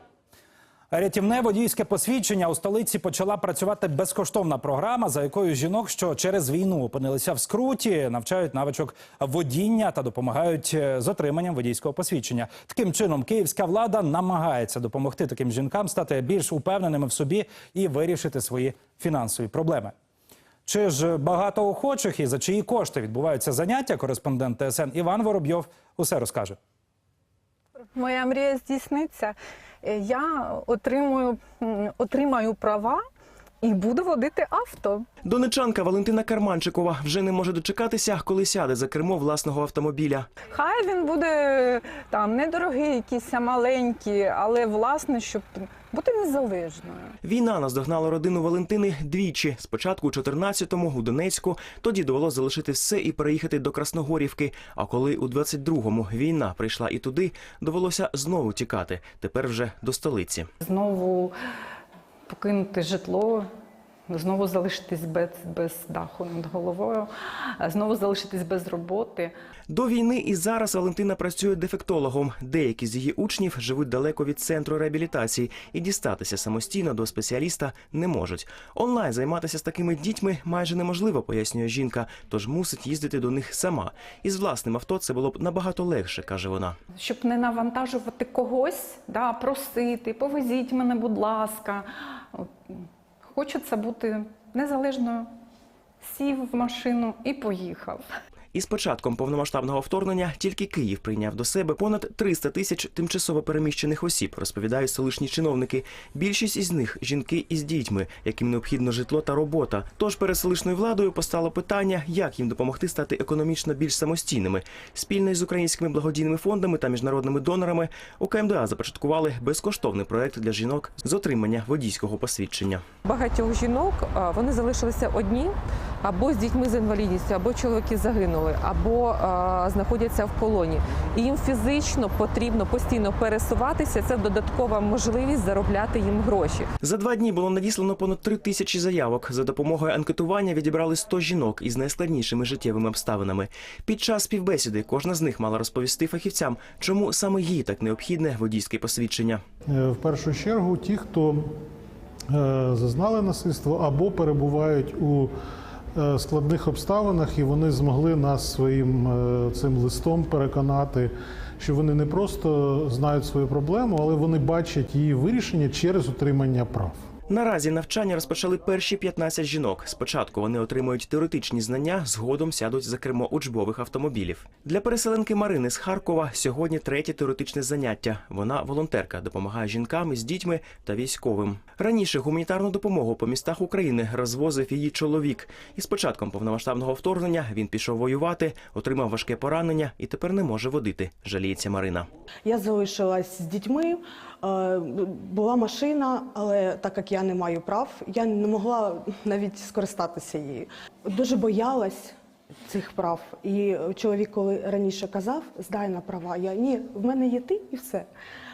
Рятівне водійське посвідчення у столиці почала працювати безкоштовна програма, за якою жінок, що через війну опинилися в скруті, навчають навичок водіння та допомагають е, з отриманням водійського посвідчення. Таким чином, київська влада намагається допомогти таким жінкам стати більш упевненими в собі і вирішити свої фінансові проблеми. Чи ж багато охочих і за чиї кошти відбуваються заняття? Кореспондент ТСН Іван Воробйов усе розкаже. Моя мрія здійсниться. Е, Я отримую, отримаю права і буду водити авто. Донечанка Валентина Карманчикова вже не може дочекатися, коли сяде за кермо власного автомобіля. Хай він буде там недорогий, якийсь а маленький, але власне, щоб бути незалежною. Війна наздогнала родину Валентини двічі. Спочатку у 14-му у Донецьку, тоді довелося залишити все і переїхати до Красногорівки. А коли у 22-му війна прийшла і туди, довелося знову тікати. Тепер вже до столиці. Знову покинути житло, знову залишитись без, без даху над головою, знову залишитись без роботи. До війни і зараз Валентина працює дефектологом. Деякі з її учнів живуть далеко від центру реабілітації і дістатися самостійно до спеціаліста не можуть. Онлайн займатися з такими дітьми майже неможливо, пояснює жінка, тож мусить їздити до них сама. Із власним авто це було б набагато легше, каже вона. щоб не навантажувати когось, да, просити, повезіть мене, будь ласка. Хочеться бути незалежною. Сів в машину і поїхав. Із початком повномасштабного вторгнення тільки Київ прийняв до себе понад 300 тисяч тимчасово переміщених осіб, розповідають столичні чиновники. Більшість із них жінки із дітьми, яким необхідно житло та робота. Тож перед столичною владою постало питання, як їм допомогти стати економічно більш самостійними. Спільно із українськими благодійними фондами та міжнародними донорами у КМДА започаткували безкоштовний проект для жінок з отримання водійського посвідчення. Багатьох жінок вони залишилися одні або з дітьми з інвалідністю, або чоловіки загинули, або а, знаходяться в полоні. І їм фізично потрібно постійно пересуватися. Це додаткова можливість заробляти їм гроші. За два дні було надіслано понад три тисячі заявок. За допомогою анкетування відібрали 100 жінок із найскладнішими життєвими обставинами. Під час співбесіди кожна з них мала розповісти фахівцям, чому саме їй так необхідне водійське посвідчення. Е, В першу чергу ті, хто е, зазнали насильство або перебувають у е, складних обставинах, і вони змогли нас своїм е, цим листом переконати, що вони не просто знають свою проблему, але вони бачать її вирішення через отримання прав. Наразі навчання розпочали перші 15 жінок. Спочатку вони отримують теоретичні знання, згодом сядуть за кермо учбових автомобілів. Для переселенки Марини з Харкова сьогодні третє теоретичне заняття. Вона волонтерка, допомагає жінкам із дітьми та військовим. Раніше гуманітарну допомогу по містах України розвозив її чоловік. І з початком повномасштабного вторгнення він пішов воювати, отримав важке поранення і тепер не може водити. Жаліється Марина. Я залишилась з дітьми. Е, Була машина, але так як я не маю прав, я не могла навіть скористатися її. Дуже боялась цих прав. І чоловік, коли раніше казав, здай на права, я ні, в мене є ти і все.